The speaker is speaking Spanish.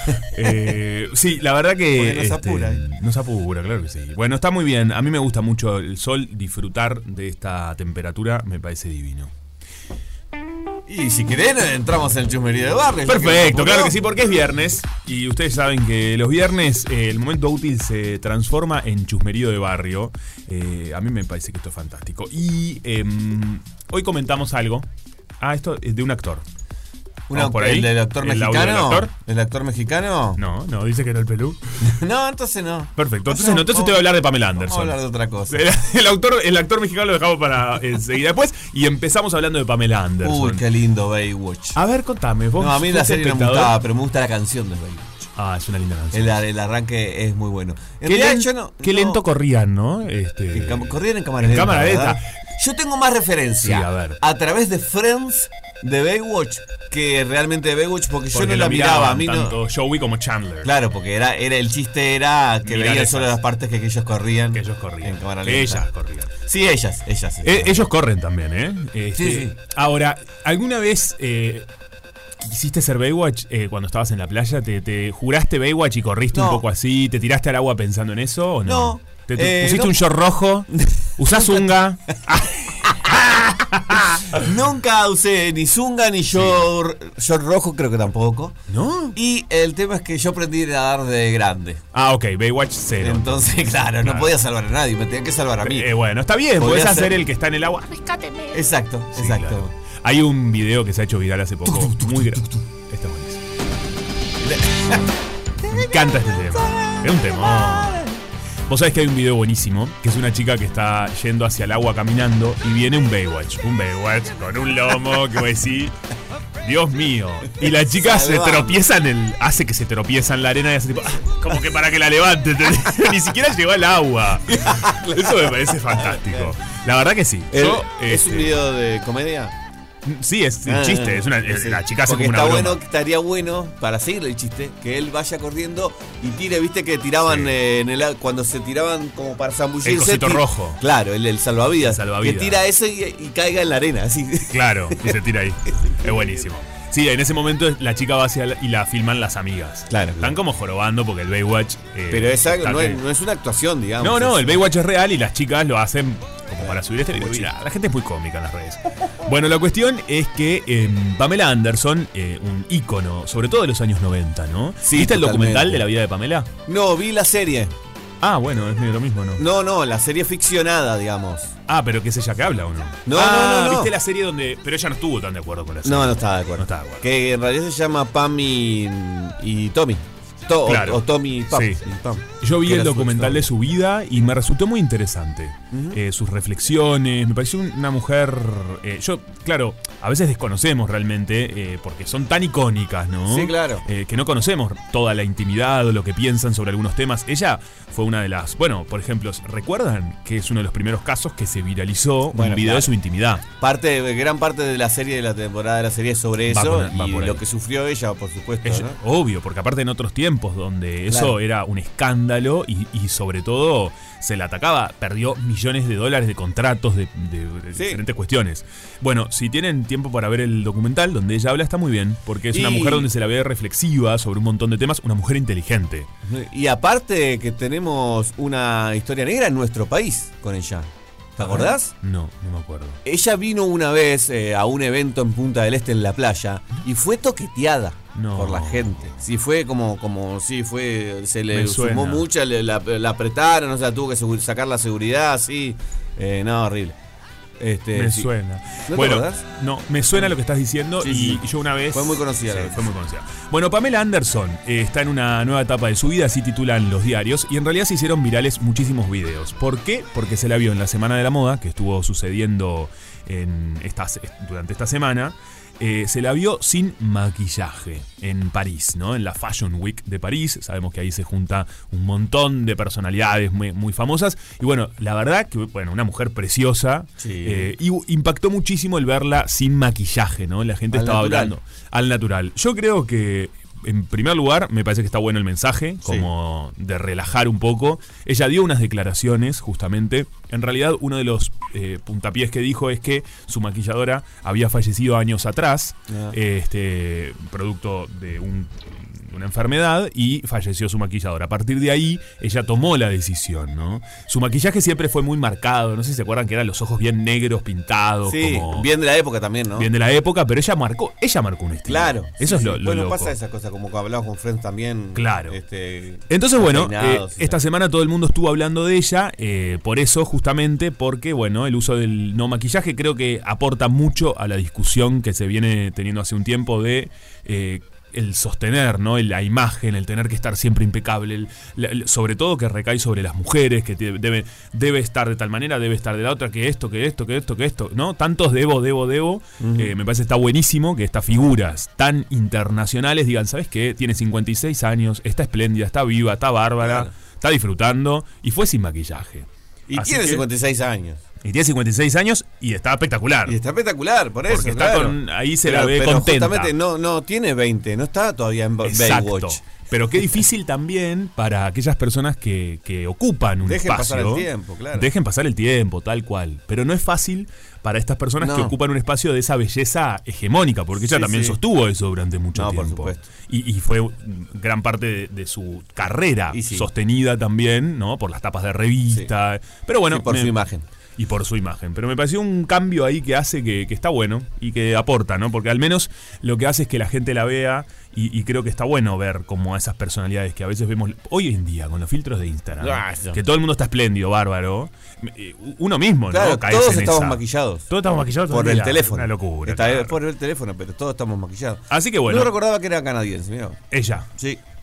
Eh, sí, la verdad que. Porque este, nos apura, ¿eh? Nos apura, claro que sí. Bueno, está muy bien. A mí me gusta mucho el sol. Disfrutar de esta temperatura me parece divino. y si quieren entramos en el chusmerío de barrio Perfecto, claro que sí sí, porque es viernes. Y ustedes saben que los viernes eh, el momento útil se transforma en chusmerío de barrio. Eh, a mí me parece que esto es fantástico. Y em, hoy comentamos algo. Ah, esto es de un actor. Una- Vamos por ahí. ¿El del actor ¿El audio mexicano? del actor? ¿El actor mexicano? No, no, dice que era el pelú. No, entonces no. Perfecto, entonces no, entonces te voy a hablar de Pamela Vamos a Anderson. hablar de otra cosa. El, el autor, el actor mexicano lo dejamos para enseguida después. Y empezamos hablando de Pamela Anderson. Uy, qué lindo Baywatch. A ver, contame, vos. No, a mí la fuiste serie no me espectador. gustaba, pero me gusta la canción de Baywatch. Ah, es una linda canción. El, el arranque es muy bueno. En Qué, realidad len- yo no- qué no- lento corrían, ¿no? Este, en cam- corrían en cámara lenta. cámara lenta. ¿verdad? Yo tengo más referencia Sí, a ver. través de Friends de Baywatch que realmente de Baywatch porque, yo porque no lo la miraba. A miraban mí no. Tanto Joey como Chandler. Claro, porque era, era el chiste era que Mirar veían esas. solo las partes que ellos corrían. Que ellos En corrían. cámara Que lenta. ellas corrían. Sí, ellas, ellas. Eh, ellos corren también, ¿eh? Este, Sí, sí. Ahora, ¿alguna vez eh, quisiste ser Baywatch eh, cuando estabas en la playa? ¿Te, te juraste Baywatch y corriste un No. poco así? ¿Te tiraste al agua pensando en eso o no? No. ¿Te, te Eh, pusiste no. un short rojo? ¿Usás unga? Nunca usé ni zunga ni short, short rojo, creo que tampoco. ¿No? Y el tema es que yo aprendí a nadar de grande. Ah, ok, Baywatch cero. Entonces, claro, no Claro. podía salvar a nadie, me tenía que salvar a mí. Eh, bueno, está bien, Podría podés hacer ser- el que está en el agua. Exacto, Sí, exacto. claro. Hay un video que se ha hecho viral hace poco. muy grande. Está buenísimo. Me encanta este tema. Es un tema. Vos sabés que hay un video buenísimo, que es una chica que está yendo hacia el agua caminando y viene un Baywatch. Un Baywatch con un lomo que vos decís. Dios mío. Y la chica se Salvame. tropieza en el. hace que se tropieza en la arena y hace tipo. "Ah", como que para que la levante. ¿entendés? Ni siquiera llegó al agua. Eso me parece fantástico. La verdad que sí. Yo, El- ¿Es un este, video de comedia? Sí, es un Ah, chiste. Es una, sí, sí. La chica hace Porque como una está broma. bueno, estaría bueno, para seguir el chiste, que él vaya corriendo y tire, viste que tiraban Sí. eh, en el a- cuando se tiraban como para zambullirse. El cosito ti- rojo. Claro, el, el salvavidas. El salvavidas. Que tira eso y, y caiga en la arena, así. Claro, y se tira ahí. Es buenísimo. Sí, en ese momento la chica va hacia la- y la filman las amigas. Claro, Están claro. como jorobando porque el Baywatch. eh, Pero es algo, está no, es, que- no es una actuación, digamos. no, no, Es- el Baywatch es real y las chicas lo hacen como para subir este video. viral. La gente es muy cómica en las redes. Bueno, la cuestión es que eh, Pamela Anderson, eh, un ícono, sobre todo de los años 90, ¿no? Sí, ¿Viste el totalmente. documental de la vida de Pamela? No, vi la serie. Ah, bueno, es medio lo mismo, ¿no? No, no, la serie ficcionada, digamos. Ah, pero que es ella que habla o no. No, Ah, no, no, no. ¿Viste la serie donde.? Pero ella no estuvo tan de acuerdo con la serie. No, no estaba de acuerdo. No estaba de acuerdo. Que en realidad se llama Pam y, y Tommy. To- o- Claro. o, Tommy y Pam. Sí. Y Pam. Yo vi Que el era su documental de ex-novio. su vida y me resultó muy interesante. Ujú. Eh, sus reflexiones, me pareció un- una mujer... eh, yo, claro, a veces desconocemos realmente eh, porque son tan icónicas, ¿no? Sí, claro. Eh, que no conocemos toda la intimidad o lo que piensan sobre algunos temas. Ella fue una de las... Bueno, por ejemplo, ¿recuerdan que es uno de los primeros casos que se viralizó un Bueno, video de claro. su intimidad? Parte, gran parte de la serie, de la temporada de la serie es sobre Va eso por- va y por ahí. lo que sufrió ella, por supuesto. Es- ¿no? Obvio, porque aparte en otros tiempos donde eso Claro. era un escándalo y, y sobre todo se la atacaba, perdió millones de dólares de contratos, de, de- de Sí. diferentes cuestiones. Bueno, si tienen tiempo para ver el documental donde ella habla, está muy bien, porque es una Y- mujer donde se la ve reflexiva sobre un montón de temas, una mujer inteligente. Y aparte que tenemos una historia negra en nuestro país con ella. ¿Te acordás? No, no me acuerdo. Ella vino una vez eh, a un evento en Punta del Este en la playa y fue toqueteada No. por la gente. Sí, fue como, como, sí, fue, se Me le suena. sumó mucha, le- la, la apretaron, o sea, tuvo que segu- sacar la seguridad, sí. Eh, no, horrible. Este, me sí. suena. ¿No te bueno, acordás? no, me suena lo que estás diciendo Sí, y sí. y yo una vez. Fue muy conocida Sí, la vez. fue muy conocida. Bueno, Pamela Anderson eh, está en una nueva etapa de su vida, así titulan los diarios, y en realidad se hicieron virales muchísimos videos. ¿Por qué? Porque se la vio en la Semana de la Moda, que estuvo sucediendo en estas- durante esta semana. eh, se la vio sin maquillaje en París, ¿no? En la Fashion Week de París. Sabemos que ahí se junta un montón de personalidades muy, muy famosas. Y bueno, la verdad que, bueno, una mujer preciosa. Sí. eh, y impactó muchísimo el verla sin maquillaje, ¿no? La gente Al estaba natural. hablando al natural. Yo creo que, en primer lugar, me parece que está bueno el mensaje, como de relajar un poco. Ella dio unas declaraciones, justamente. En realidad, uno de los eh, puntapiés que dijo es que su maquilladora había fallecido años atrás, Ah. este, producto de un- una enfermedad y falleció su maquilladora. A partir de ahí, ella tomó la decisión, ¿no? Su maquillaje siempre fue muy marcado, no sé si se acuerdan que eran los ojos bien negros, pintados, Sí, como bien de la época también, ¿no? bien de la época, pero ella marcó, ella marcó un estilo. Claro. Eso es Sí, lo, sí. lo bueno, loco. pasa esa cosa, como que hablamos con Friends también. Claro. Este, Entonces, bueno, peinados eh, y esta tal. semana todo el mundo estuvo hablando de ella, eh, por eso, justamente, porque, bueno, el uso del no maquillaje creo que aporta mucho a la discusión que se viene teniendo hace un tiempo de. eh, el sostener, ¿no? El- La imagen, el tener que estar siempre impecable, el- la- el- sobre todo que recae sobre las mujeres, que te- debe, debe estar de tal manera, debe estar de la otra, que esto, que esto, que esto, que esto, ¿no? Tantos debo, debo, debo. Eh, me parece está buenísimo que estas figuras tan internacionales digan, ¿sabes qué? Tiene 56 años, está espléndida, está viva, está bárbara, Claro. está disfrutando y fue sin maquillaje. Y Así tiene que- 56 años. y tiene 56 años y está espectacular. Y está espectacular, por eso. Porque está claro. con- ahí se la ve contenta. Justamente no, no tiene 20, no está todavía en Ba- Exacto. Baywatch. Pero qué difícil también para aquellas personas que, que ocupan un Dejen espacio. pasar el tiempo, claro. Dejen pasar el tiempo, tal cual. Pero no es fácil para estas personas que No. ocupan un espacio de esa belleza hegemónica, porque ella Sí, también sí. sostuvo eso durante mucho No, por tiempo. supuesto. Y, y fue gran parte de, de su carrera Y sí. sostenida también, ¿no? Por las tapas de revista. Pero bueno. Sí, por me- su imagen. y por su imagen. Pero me pareció un cambio ahí que hace que, que está bueno y que aporta, ¿no? Porque al menos lo que hace es que la gente la vea y, y creo que está bueno ver como a esas personalidades que a veces vemos hoy en día con los filtros de Instagram. Ah, eso. Que todo el mundo está espléndido, bárbaro. Eh, Uno mismo, Claro, ¿no? Caes todos en estamos esa. maquillados. Todos estamos maquillados todo Por día. el teléfono. Una locura. Está- claro. Por el teléfono, pero todos estamos maquillados. Así que bueno, No recordaba que era canadiense, mira. ella Sí.